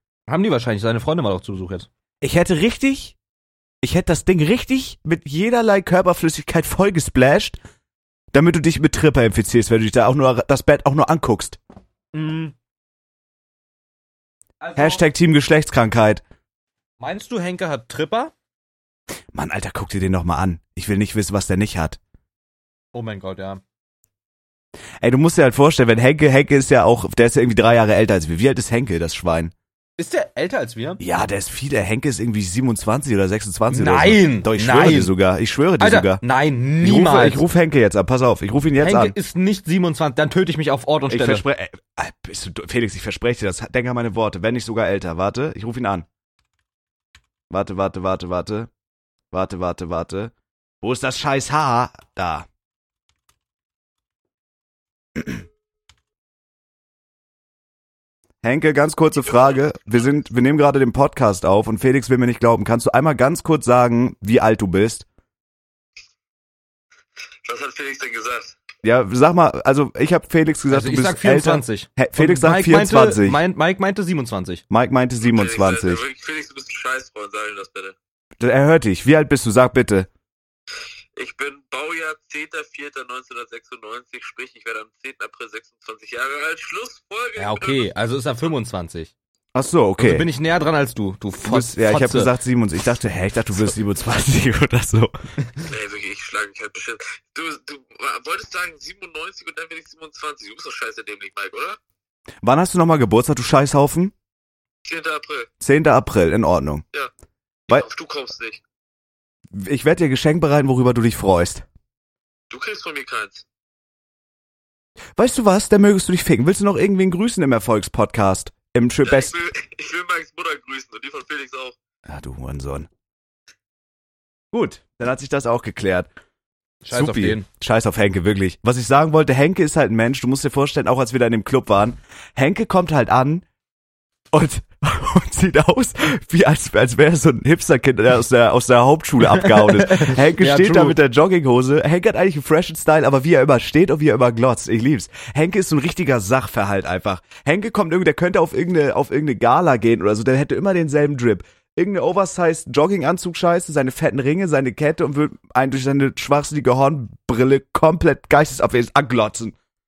Haben die wahrscheinlich, seine Freundin war doch zu Besuch jetzt. Ich hätte richtig, ich hätte das Ding richtig mit jederlei Körperflüssigkeit voll gesplasht, damit du dich mit Tripper infizierst, wenn du dich da auch nur, das Bett auch nur anguckst. Mhm. Also, Hashtag Team Geschlechtskrankheit. Meinst du, Henke hat Tripper? Mann, Alter, guck dir den noch mal an. Ich will nicht wissen, was der nicht hat. Oh mein Gott, ja. Ey, du musst dir halt vorstellen, wenn Henke, Henke ist ja auch, der ist ja irgendwie drei Jahre älter als wir. Wie alt ist Henke, das Schwein? Ist der älter als wir? Ja, der ist viel, der Henke ist irgendwie 27 oder 26 oder so. Nein, Doch, ich schwöre nein. dir sogar. Ich schwöre dir Alter, sogar. nein, Ich rufe, niemals. ich rufe Henke jetzt an. Pass auf, ich rufe ihn jetzt Henke an. ist nicht 27, dann töte ich mich auf Ort und Ich Stelle. verspreche, äh, äh, bist du, du- Felix, ich verspreche dir das. Denk an meine Worte, wenn nicht sogar älter. Warte, ich rufe ihn an. Warte, warte, warte, warte. Warte, warte, warte. Wo ist das scheiß Haar? Da. Henke, ganz kurze Frage. Wir sind, wir nehmen gerade den Podcast auf und Felix will mir nicht glauben. Kannst du einmal ganz kurz sagen, wie alt du bist? Was hat Felix denn gesagt? Ja, sag mal, also ich habe Felix gesagt, also du ich bist sag 24. älter. He- Felix sagt Mike 24. Meinte, mein, Mike meinte 27. Mike meinte 27. Felix, äh, Felix, du bist ein Scheißfreund, sag ihm das bitte. Er hört dich. Wie alt bist du? Sag bitte. Ich bin Baujahr 10.04.1996, sprich, ich werde am 10. April 26 Jahre alt. Schlussfolgerung. Ja, okay, also ist er 25. Ach so, okay. Also bin ich näher dran als du, Du du Fotz, bist, ja, ich habe Fotze. gesagt 27. Ich dachte, hä, ich dachte, du wirst 27 oder so. Ey, wirklich, ich schlage mich halt bestimmt. Du, du wolltest sagen 97 und dann bin ich 27. Du bist doch scheiße dämlich, Mike, oder? Wann hast du nochmal Geburtstag, du Scheißhaufen? 10. April. 10. April, in Ordnung. Weil- Ich hoffe, du kommst nicht. Ich werde dir Geschenk bereiten, worüber du dich freust. Du kriegst von mir keins. Weißt du was? Dann mögest du dich ficken. Willst du noch irgendwen grüßen im Erfolgspodcast? Im Trip Ja, ich, Best. will, ich will Mikes Mutter grüßen und die von Felix auch. Ah, du Hurensohn. Gut, dann hat sich das auch geklärt. Scheiß auf Supi. den. Scheiß auf Henke, wirklich. Was ich sagen wollte, Henke ist halt ein Mensch, du musst dir vorstellen, auch als wir da in dem Club waren, Henke kommt halt an und, und sieht aus, wie als, als wäre so ein Hipsterkind, der aus der, aus der Hauptschule abgehauen ist. Henke Ja, steht da true. mit der Jogginghose. Henke hat eigentlich einen freshen Style, aber wie er immer steht und wie er immer glotzt, ich lieb's. Henke ist so ein richtiger Sachverhalt einfach. Henke kommt irgendwie, der könnte auf irgendeine, auf irgendeine Gala gehen oder so, der hätte immer denselben Drip. Irgendeine oversized Jogginganzug-Scheiße, seine fetten Ringe, seine Kette und würde einen durch seine schwachsinnige Hornbrille komplett geistesabwesend anglotzen.